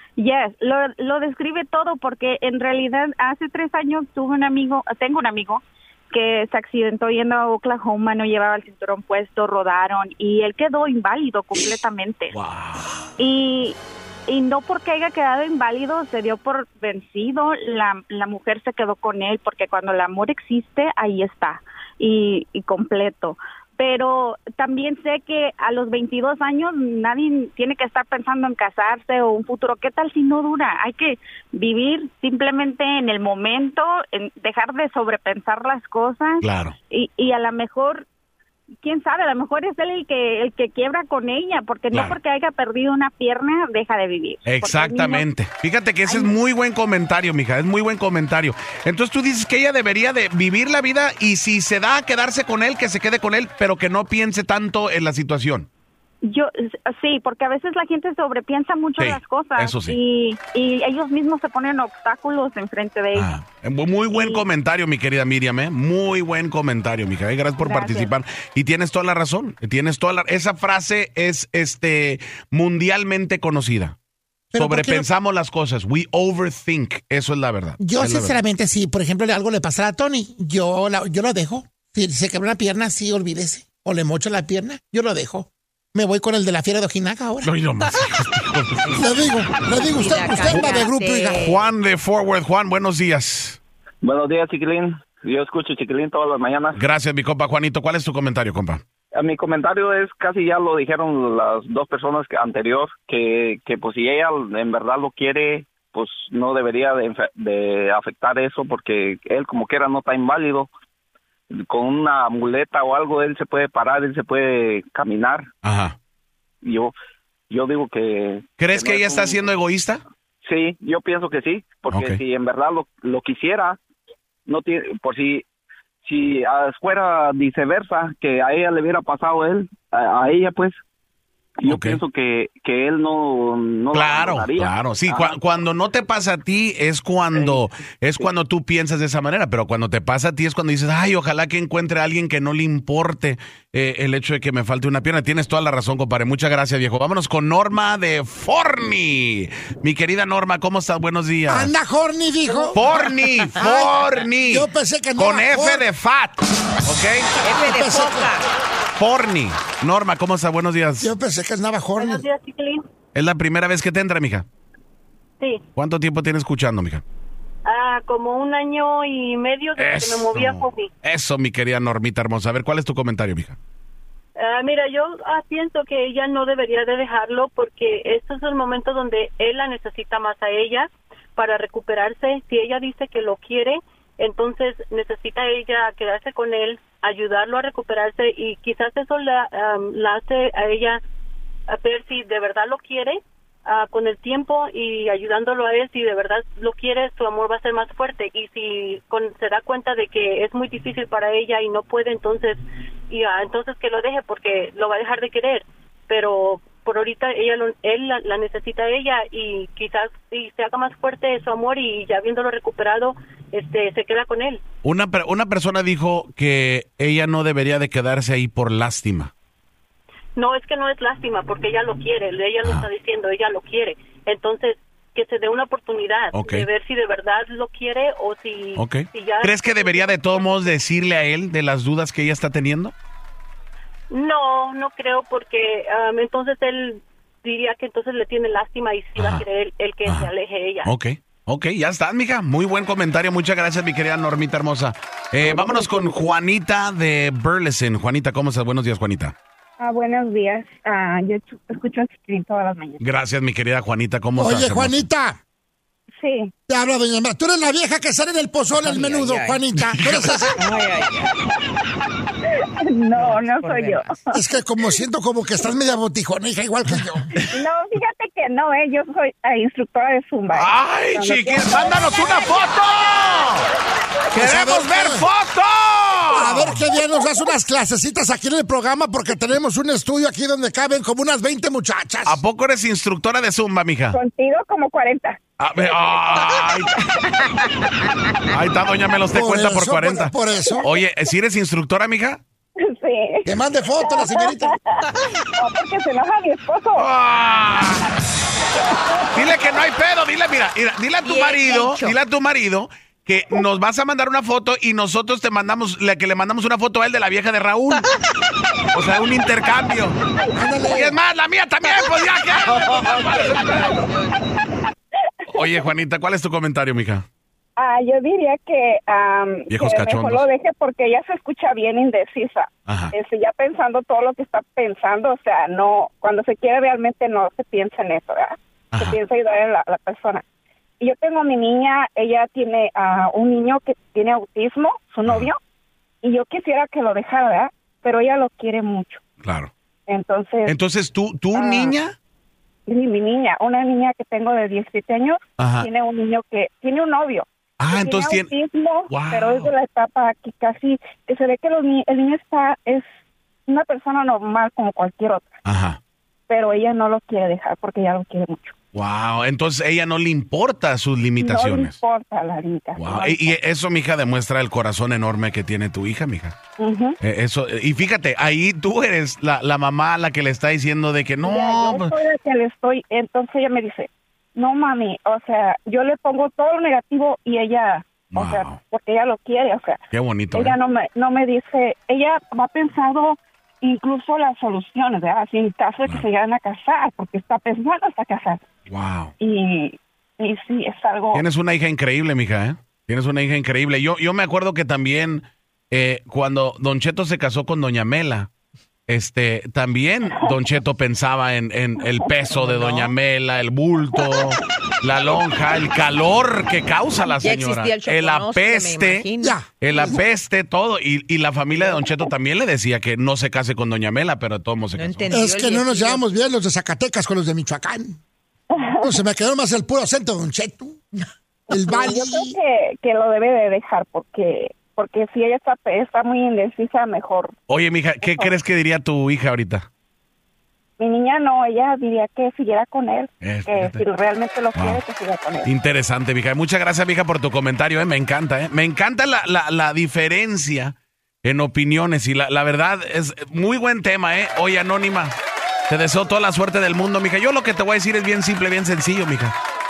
Yes, lo, lo describe todo porque en realidad hace tres años tuve un amigo, tengo un amigo que se accidentó yendo a Oklahoma, no llevaba el cinturón puesto, rodaron y él quedó inválido completamente. Wow. Y, y no porque haya quedado inválido, se dio por vencido, la, la mujer se quedó con él porque cuando el amor existe, ahí está y, y completo. Pero también sé que a los 22 años nadie tiene que estar pensando en casarse o un futuro. ¿Qué tal si no dura? Hay que vivir simplemente en el momento, en dejar de sobrepensar las cosas Claro. y, y a lo mejor quién sabe, a lo mejor es él el que el que quiebra con ella, porque Claro. no porque haya perdido una pierna deja de vivir. Exactamente. Fíjate que ese es muy buen comentario, mija. Es muy buen comentario. Entonces tú dices que ella debería de vivir la vida y si se da a quedarse con él, que se quede con él, pero que no piense tanto en la situación. Yo sí, porque a veces la gente sobrepiensa mucho Sí, las cosas eso sí. y, y ellos mismos se ponen obstáculos enfrente de ellos. Ah, muy buen Sí. comentario, mi querida Miriam, ¿eh? Muy buen comentario, mija. Eh, Gracias por Gracias. participar. Y tienes toda la razón. Tienes toda la... Esa frase es este mundialmente conocida. Pero ¿por qué no- Sobrepensamos las cosas. We overthink. Eso es la verdad. Yo, Es sinceramente, si por ejemplo le- algo le pasara a Tony, yo, la- yo lo dejo. Si se quebró una pierna, sí, olvídese. O le mocho la pierna, yo lo dejo. Me voy con el de la fiera de Ojinaga ahora. Ay, no más. Le digo, le digo, usted, usted anda de grupo, hija. Juan de Forward. Juan, buenos días. Buenos días, Chiquilín. Yo escucho Chiquilín todas las mañanas. Gracias, mi compa Juanito. ¿Cuál es tu comentario, compa? A mi comentario es casi ya lo dijeron las dos personas que anterior, que, que pues si ella en verdad lo quiere, pues no debería de, de afectar eso porque él como quiera no está inválido. Con una muleta o algo él se puede parar, él se puede caminar. Ajá. Yo yo digo que... ¿Crees que no ella es está siendo egoísta? Sí, yo pienso que sí, porque si en verdad lo, lo quisiera, no tiene, por si si fuera viceversa, que a ella le hubiera pasado él, a, a ella pues, yo pienso que, que él no, no la Claro, claro. Sí, cua- cuando no te pasa a ti es cuando es cuando tú piensas de esa manera, pero cuando te pasa a ti es cuando dices, ay, ojalá que encuentre a alguien que no le importe eh, el hecho de que me falte una pierna. Tienes toda la razón, compadre. Muchas gracias, viejo. Vámonos con Norma de Forni. Mi querida Norma, ¿cómo estás? Buenos días. Anda, Horny, dijo. Forni, Forni. yo pensé que andaba Con F de fat, ¿ok? F de foca. Forni. Norma, ¿cómo estás? Buenos días. Yo pensé que andaba Horny. Buenos días, Chiquilín. ¿Es la primera vez que te entra, mija? Sí, ¿Cuánto tiempo tienes escuchando, mija? ah, como un año y medio desde que me moví a Fofi. Eso, mi querida Normita hermosa. A ver, ¿cuál es tu comentario, mija? Ah, mira, yo ah, pienso que ella no debería de dejarlo porque este es el momento donde él la necesita más a ella para recuperarse. Si ella dice que lo quiere, entonces necesita ella quedarse con él, ayudarlo a recuperarse y quizás eso la, am, la hace a ella a ver si de verdad lo quiere ah, con el tiempo y ayudándolo a él si de verdad lo quiere su amor va a ser más fuerte. Y si con- se da cuenta de que es muy difícil para ella y no puede entonces y ah, entonces que lo deje porque lo va a dejar de querer. Pero por ahorita ella lo- él la, la necesita a ella y quizás si se haga más fuerte su amor y ya viéndolo recuperado este se queda con él Una, una persona dijo que ella no debería de quedarse ahí por lástima. No, es que no es lástima porque ella lo quiere, ella lo Ah. está diciendo, ella lo quiere. Entonces, que se dé una oportunidad de ver si de verdad lo quiere o si, si ya... ¿Crees que debería de todos modos decirle a él de las dudas que ella está teniendo? No, no creo porque entonces él diría que entonces le tiene lástima y sí va a querer el que Ajá. se aleje ella. Ok, ok, ya estás, mija. Muy buen comentario. Muchas gracias, mi querida Normita hermosa. Eh, vámonos con Juanita de Burleson. Juanita, ¿cómo estás? Buenos días, Juanita. Ah, buenos días. Ah, yo escucho Chiquilín todas las mañanas. Gracias, mi querida Juanita. ¿Cómo estás? Oye? Juanita. Sí. Te habla doña Mara. Tú eres la vieja que sale del pozole el Ay, menudo, ay, ay. Juanita. Tú eres esa. Ay, ay, ay. No, no soy yo. Es que como siento como que estás media botijona, hija, igual que yo. No, fíjate que no, eh. Yo soy instructora de Zumba. ¿eh? ¡Ay, Cuando chiquis! ¡Mándanos una foto! Pues ¡Queremos ver, foto! A ver qué día nos das unas clasecitas aquí en el programa porque tenemos un estudio aquí donde caben como unas 20 muchachas. ¿A poco eres instructora de Zumba, mija? Contigo como 40. A ver, ay. Ahí está, doña Melos, te Por cuenta por eso, 40. por- por eso. Oye, ¿si eres instructora, mija? Sí. Que mande foto la señorita. No, porque se enoja mi esposo. Ah. Dile que no hay pedo, dile, mira, mira, dile a tu Bien marido, hecho. dile a tu marido que nos vas a mandar una foto y nosotros te mandamos, le- que le mandamos una foto a él de la vieja de Raúl. O sea, un intercambio. Y es más, la mía también, pues ya que. Oye, Juanita, ¿cuál es tu comentario, mija? Ah, yo diría que, Viejos que mejor lo deje porque ella se escucha bien indecisa. Ajá. Este, ya pensando todo lo que está pensando, o sea, no, cuando se quiere realmente no se piensa en eso, ¿verdad? Ajá. Se piensa ayudar a la, la persona. Y yo tengo a mi niña, ella tiene a un niño que tiene autismo, su novio, y yo quisiera que lo dejara, ¿verdad? Pero ella lo quiere mucho. Claro. Entonces, Entonces, tú, tú, Ah. niña, mi, mi niña, una niña que tengo de 17 años, Ajá. tiene un niño que tiene un novio. Ah, entonces tiene. tiene autismo, Wow. pero es de la etapa que casi que se ve que los ni- el niño está es una persona normal como cualquier otra, Ajá. pero ella no lo quiere dejar porque ella lo quiere mucho. Wow. Entonces, ella no le importa sus No le limitaciones. importa la limitación. Wow. Y, y eso, mija, demuestra el corazón enorme que tiene tu hija, mija. Eh, Eso, y fíjate, ahí tú eres la, la mamá la que le está diciendo de que no. Ya, yo pues- soy la que le estoy, entonces ella me dice, no mami, o sea, yo le pongo todo lo negativo y ella, Wow. o sea, porque ella lo quiere, o sea, Qué bonito. ella ¿eh? no me, no me dice, ella ha pensado incluso las soluciones, ¿verdad? Así en caso de que se llegan a casar, porque está pensando hasta casar. Wow. Y, y sí, es algo... Tienes una hija increíble, mija, ¿eh? Tienes una hija increíble. Yo, yo me acuerdo que también eh, cuando Don Cheto se casó con Doña Mela, este, también Don Cheto pensaba en, en el peso de Doña Mela, el bulto, la lonja, el calor que causa la señora, el me apeste, el apeste, todo. Y, y la familia de Don Cheto también le decía que no se case con Doña Mela, pero de todos modos se No casó. Es que no nos llevamos bien los de Zacatecas con los de Michoacán. No, se me quedó más el puro acento de Don Cheto. El Bali. Yo creo que, que lo debe de dejar porque porque si ella está, está muy indecisa, mejor. Oye, mija, ¿qué crees que diría tu hija ahorita? Mi niña no, ella diría que siguiera con él, Eh, que si realmente lo Wow. quiere, que siga con él. Interesante, mija. Muchas gracias, mija, por tu comentario. ¿eh? Me encanta, ¿eh? Me encanta la, la, la diferencia en opiniones y la, la verdad es muy buen tema, ¿eh? Oye, Anónima, te deseo toda la suerte del mundo, mija. Yo lo que te voy a decir es bien simple, bien sencillo, mija.